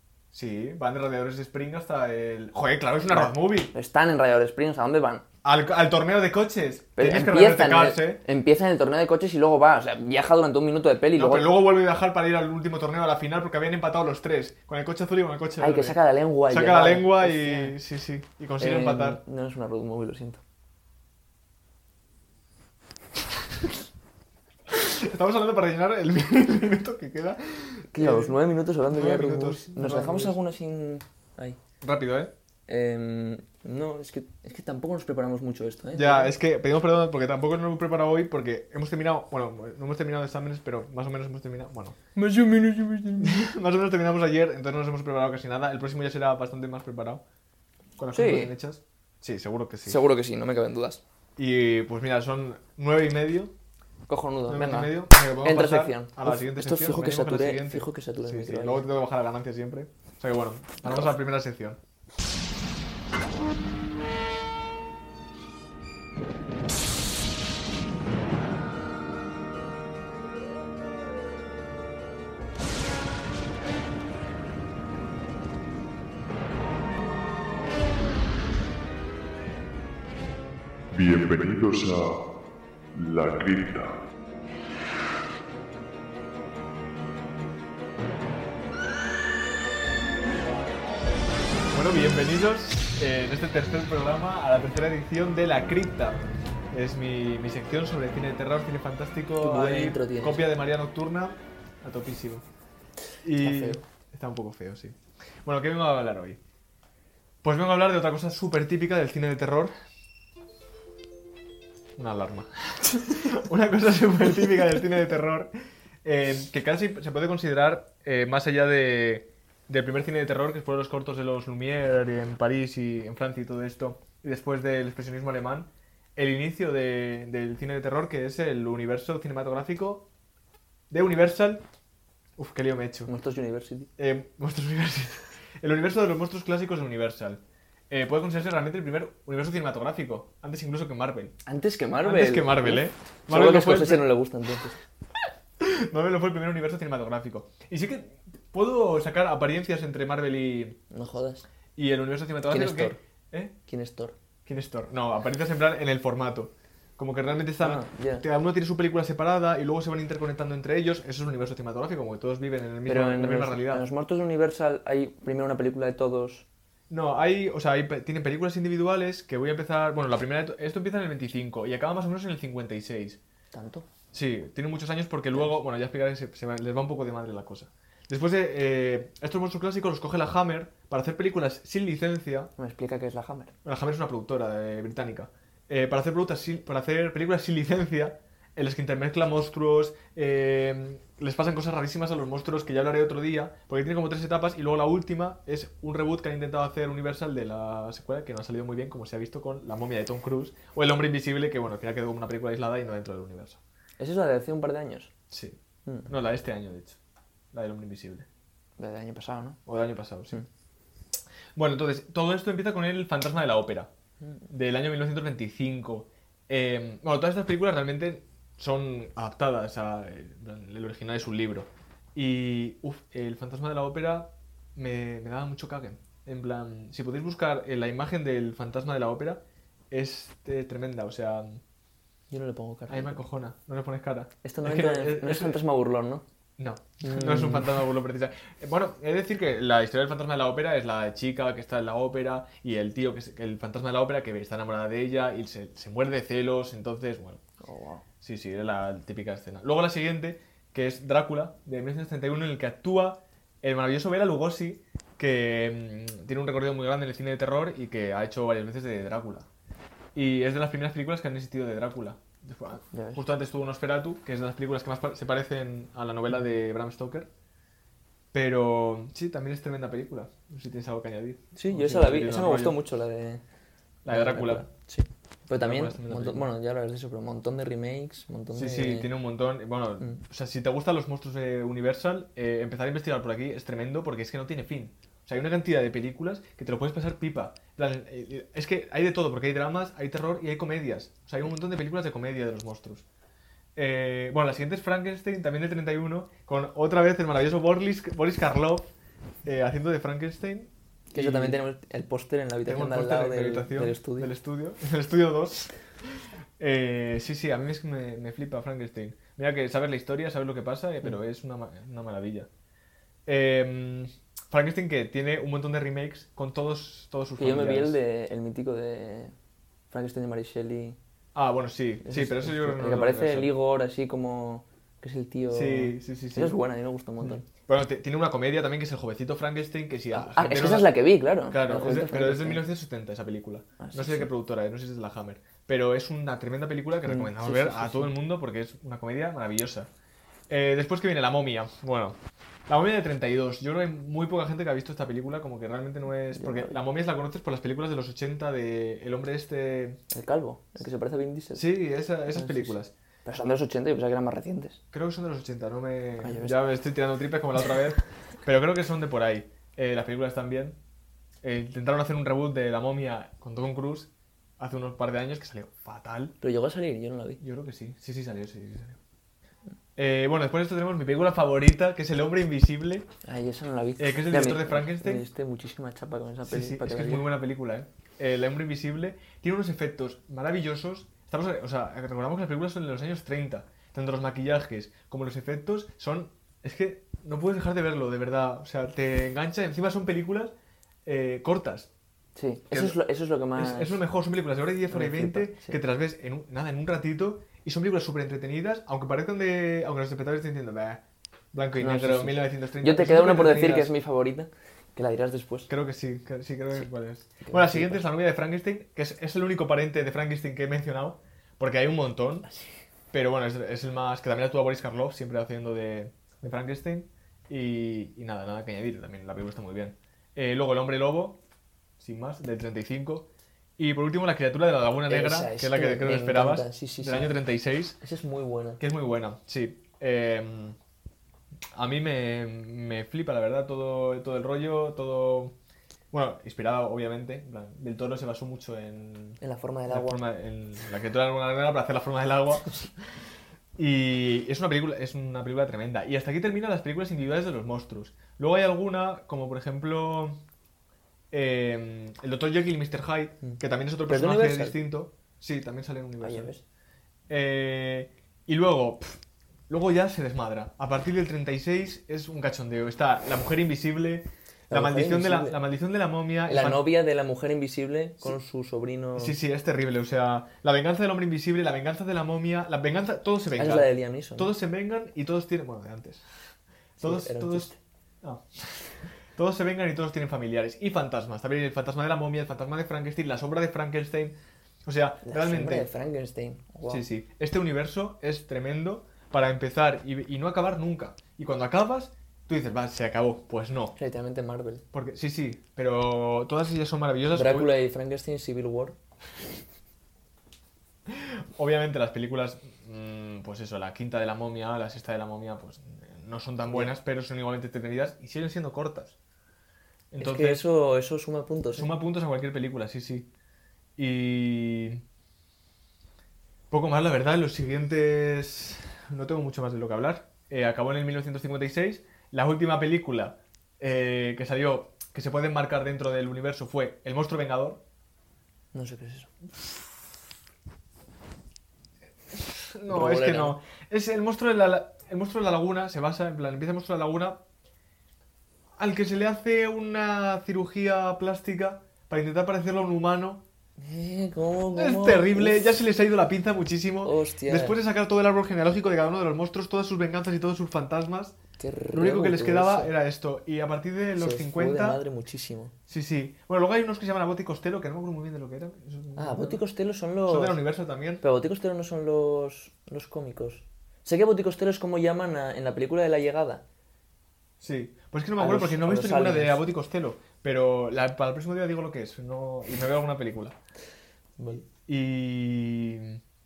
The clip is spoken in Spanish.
Sí, van de radiadores de Spring hasta el. Joder, claro, es una road movie. Están en Radiador Springs. ¿A dónde van? Al, al torneo de coches. Pero Tienes que en el, eh. empieza en el torneo de coches y luego va. O sea, viaja durante un minuto de peli No, luego... pero luego vuelve a viajar para ir al último torneo, a la final, porque habían empatado los tres. Con el coche azul y con el coche Ay, que saca la lengua. y Saca la lengua y. Sí, sí. Y consigue Eh, empatar. No es una road movie, lo siento. Estamos hablando para rellenar el minuto que queda. ¿Qué llevamos? ¿Nueve minutos hablando ya de minutos? ¿Nos dejamos alguna sin...? Ahí. Rápido, ¿eh? Em, no, es que, es que tampoco nos preparamos mucho esto, ¿eh? Ya, es que pedimos perdón porque tampoco nos hemos preparado hoy porque hemos terminado, bueno, no hemos terminado exámenes, pero más o menos hemos terminado, bueno, Más o menos hemos terminado. más o menos terminamos ayer, entonces no nos hemos preparado casi nada. El próximo ya será bastante más preparado. Con las Sí. cosas bien hechas. Sí, seguro que sí. Seguro que sí, no me caben dudas. Y pues mira, son nueve y medio. Cojonudo, venga. Medio, Entra sección. A la siguiente esto sección. fijo que saturé, fijo que saturé. El sí, luego tengo que bajar la ganancia siempre. O sea que bueno, pasamos a la primera sección. Bienvenidos a la Cripta. Bueno, bienvenidos eh, en este tercer programa a la tercera edición de La Cripta. Es mi, mi sección sobre cine de terror, cine fantástico. Hay copia de María Nocturna, a topísimo. Y Está feo. Está un poco feo, sí. Bueno, ¿qué vengo a hablar hoy? Pues vengo a hablar de otra cosa súper típica del cine de terror. Una alarma. Una cosa súper típica del cine de terror eh, que casi se puede considerar eh, más allá de, del primer cine de terror, que fue los cortos de los Lumière en París y en Francia y todo esto, y después del expresionismo alemán, el inicio de- del cine de terror, que es el universo cinematográfico de Universal. Uf, qué lío me he hecho. Monsters University. Eh, Universal. El universo de los monstruos clásicos de Universal. Eh, puede considerarse realmente el primer universo cinematográfico, antes incluso que Marvel. Antes que Marvel. Antes que Marvel, ¿eh? Solo Marvel que no, fue el, no le gusta entonces. Marvel no fue el primer universo cinematográfico. Y sí que puedo sacar apariencias entre Marvel y, No jodas. y el universo cinematográfico. ¿Quién es que- ¿Eh? ¿Quién es Thor? ¿Quién es Thor? No, apariencias en plan en el formato. Como que realmente están. Ah. Cada uno tiene su película separada y luego se van interconectando entre ellos. Eso es un universo cinematográfico, como que todos viven en, el mismo, Pero en en la misma los, realidad. en los Monsters Universal hay primero una película de todos. No, hay, o sea, hay, tienen películas individuales que voy a empezar, bueno, la primera, esto empieza en el 25 y acaba más o menos en el 56. ¿Tanto? Sí, tiene muchos años porque luego, bueno, ya explicaré, se, se les va un poco de madre la cosa. Después de eh, estos monstruos clásicos los coge la Hammer para hacer películas sin licencia. Me explica qué es la Hammer. La Hammer es una productora eh, británica. Eh, para, hacer productas sin- para hacer películas sin licencia en las que intermezcla monstruos, eh, les pasan cosas rarísimas a los monstruos que ya hablaré otro día, porque tiene como tres etapas y luego la última es un reboot que han intentado hacer Universal de la secuela que no ha salido muy bien, como se ha visto con La momia de Tom Cruise o El hombre invisible, que bueno, al final quedó como una película aislada y no dentro del universo. ¿Esa es la de hace un par de años? Sí. Mm. No, la de este año, de hecho. La del hombre invisible. La del año pasado, ¿no? O del año pasado, sí. Mm. Bueno, entonces, todo esto empieza con el fantasma de la ópera, del año 1925. Eh, bueno, todas estas películas realmente son adaptadas a. eh, El original es un libro. Y, uff, el fantasma de la ópera me, me daba mucho cague. En plan, si podéis buscar eh, la imagen del fantasma de la ópera, es eh, tremenda, o sea, Yo no le pongo cara. a mí me acojona, no le pones cara. Esto no, Es que es- no es es- fantasma burlón, ¿no? no, no es un Mm. fantasma burlón precisa. Eh, Bueno, he de decir que la historia del fantasma de la ópera es la chica que está en la ópera y el tío que es el fantasma de la ópera que está enamorada de ella y se, se muerde de celos, entonces, bueno, Oh, wow. Sí, sí, es la típica escena. Luego la siguiente, que es Drácula, de 1931, en el que actúa el maravilloso Bela Lugosi, que mm, tiene un recorrido muy grande en el cine de terror y que ha hecho varias veces de Drácula. Y es de las primeras películas que han existido de Drácula. Después-. Justo antes tuvo Nosferatu, que es de las películas que más se parecen a la novela de Bram Stoker. Pero sí, también es tremenda película. No sé si tienes algo que añadir. Sí, yo si esa la vi. Esa me gustó mucho, la de... La de Drácula. Sí. Pero también, montón- bueno, ya hablarás de eso, pero un montón de remakes, un montón Sí, de... sí, tiene un montón. Bueno, Mm. o sea, si te gustan los monstruos de Universal, eh, empezar a investigar por aquí es tremendo porque es que no tiene fin. O sea, hay una cantidad de películas que te lo puedes pasar pipa. Eh, eh, Es que hay de todo, porque hay dramas, hay terror y hay comedias. O sea, hay un montón de películas de comedia de los monstruos. Eh, bueno, la siguiente es Frankenstein, también de 31, con otra vez el maravilloso Boris, Boris Karloff eh, haciendo de Frankenstein. Que eso Y- también tenemos el póster en la habitación el de al lado del, habitación del estudio. Del estudio, del estudio 2. Eh, sí, sí, a mí es que me, me flipa Frankenstein. Mira que sabes la historia, sabes lo que pasa, eh, Mm. pero es una, una maravilla. Eh, Frankenstein que tiene un montón de remakes con todos, todos sus Que yo me vi el, familiares. de, el mítico de Frankenstein de Mary Shelley. Ah, bueno, sí, sí, pero es- eso yo creo que el no que es aparece el Igor así como... que es el tío... Sí, sí, sí, sí. Esa es buena, a mí me gusta un montón. Bueno, tiene una comedia también que es el jovencito Frankenstein, que si Ah, es que no esa es la que vi, claro. Claro, es de- pero es de Frankenstein. 1970 esa película. Ah, no sí, sé de qué productora es, no sé si es de la Hammer. Pero es una tremenda película que Mm, recomendamos sí, ver sí, a todo el mundo porque es una comedia maravillosa. Eh, después que viene La momia. Bueno, La momia de 32. Yo creo que hay muy poca gente que ha visto esta película, como que realmente no es... Porque no la momia la conoces por las películas de los 80 de El hombre este... El calvo, el que se parece a Vin Diesel. Sí, esa- Ah, esas sí, películas. Pero son de los 80 y pensaba que eran más recientes. Creo que son de los 80, no me... Ah, ya me estoy tirando tripes como la otra vez. pero creo que son de por ahí. Eh, las películas también. Eh, intentaron hacer un reboot de La momia con Tom Cruise hace unos par de años que salió fatal. Pero llegó a salir, yo no la vi. Yo creo que sí. Sí, sí salió, sí, sí salió. Eh, bueno, después de esto tenemos mi película favorita, que es El hombre invisible. Ay, esa no la vi. Eh, que es el director de Frankenstein. Me diste muchísima chapa con esa Sí, peli. sí, para es que que es muy buena película, eh, El hombre invisible, tiene unos efectos maravillosos. Estamos, o sea, recordamos que las películas son de los años 30. Tanto los maquillajes como los efectos son... Es que no puedes dejar de verlo, de verdad. O sea, te engancha. Encima son películas eh, cortas. Sí, eso es, lo, eso es lo que Es, más... es lo mejor, son películas de hora y 10, hora y Me 20, flipa, sí. que te las ves en un, nada, en un ratito, y son películas súper entretenidas, aunque parezcan de... Aunque los espectadores estén diciendo, "Bah, blanco y No, sí, negro, sí. 1930. Yo te son queda una por decir que es mi favorita, que la dirás después. Creo que sí, que- sí, creo que cuál es. Bueno, la siguiente flipa. es la novia de Frankenstein, que es, es el único pariente de Frankenstein que he mencionado, porque hay un montón, pero bueno, es, es el más... que también actúa Boris Karloff, siempre haciendo de, de Frankenstein, y, y nada, nada que añadir, también la película está muy bien. Eh, luego El hombre lobo, sin más, del 35. Y por último, La criatura de la laguna Esa negra, es que es la que creo que esperabas, encanta, sí, sí, del sí. año 36. Esa es muy buena. Que es muy buena, sí. Eh, a mí me, me flipa, la verdad, todo, todo el rollo, todo... Bueno, inspirada, obviamente. Del Toro se basó mucho en, En la forma del la agua. forma- en la criatura de la para hacer la forma del agua. Y es una película, es una película tremenda. Y hasta aquí terminan las películas individuales de los monstruos. Luego hay alguna, como por ejemplo... eh, el Dr. Jekyll y Mr. Hyde, que también es otro ¿Pero es de personaje distinto. Sí, también sale en Universal. Eh, y luego, luego ya se desmadra. A partir del 36 es un cachondeo. Está la mujer invisible, la, La mujer maldición, de la, la maldición de la momia. La novia de la mujer invisible con su sobrino... Sí, sí, es terrible. O sea, la venganza del hombre invisible, la venganza de la momia, la venganza, todos se Ah, vengan. es la de Liam Neeson. Todos se vengan y todos tienen. Bueno, de antes. Todos, todos. no. Todos se vengan y todos tienen familiares. Y fantasmas. También el fantasma de la momia, el fantasma de Frankenstein, la sombra de Frankenstein. O sea, La realmente. sombra de Frankenstein. Sí, sí. Este universo es tremendo para empezar y, y no acabar nunca. Y cuando acabas, tú dices, va, se acabó. Pues no. Literalmente Marvel. Porque, sí, sí, pero todas ellas son maravillosas. Drácula y Frankenstein Civil War. Obviamente las películas, mm, pues eso, la quinta de la momia, la sexta de la momia, pues no son tan buenas, pero son igualmente entretenidas y siguen siendo cortas. Entonces, es que eso, eso suma puntos. ¿eh? suma puntos a cualquier película, sí, sí. Y... Poco más, la verdad, los siguientes... No tengo mucho más de lo que hablar. Eh, acabó en el 1956. La última película eh, que salió, que se puede enmarcar dentro del universo, fue El monstruo vengador. No sé qué es eso. No, es que no. Es el monstruo de la, el monstruo de la laguna, se basa, en plan, empieza el monstruo de la laguna, al que se le hace una cirugía plástica para intentar parecerlo a un humano. Eh, ¿cómo, Es cómo? terrible, ya se les ha ido la pinza muchísimo. Hostia. Después de sacar todo el árbol genealógico de cada uno de los monstruos, todas sus venganzas y todos sus fantasmas, lo único que les rebo quedaba era esto. Y a partir de los Se fue de 50... madre muchísimo. Sí, sí. Bueno, luego hay unos que se llaman Abbott y Costello, que no me acuerdo muy bien de lo que eran. Ah, Bot y Costello son los... Son del universo también. Pero Bot y Costello no son los, los cómicos. Sé que Bot y Costello es como llaman a- en la película de La Llegada. Sí, pues es que no me acuerdo los- porque no he visto ninguna de aliens. Y Costello. Pero la- para el próximo día digo lo que es no, y me veo alguna película. Y.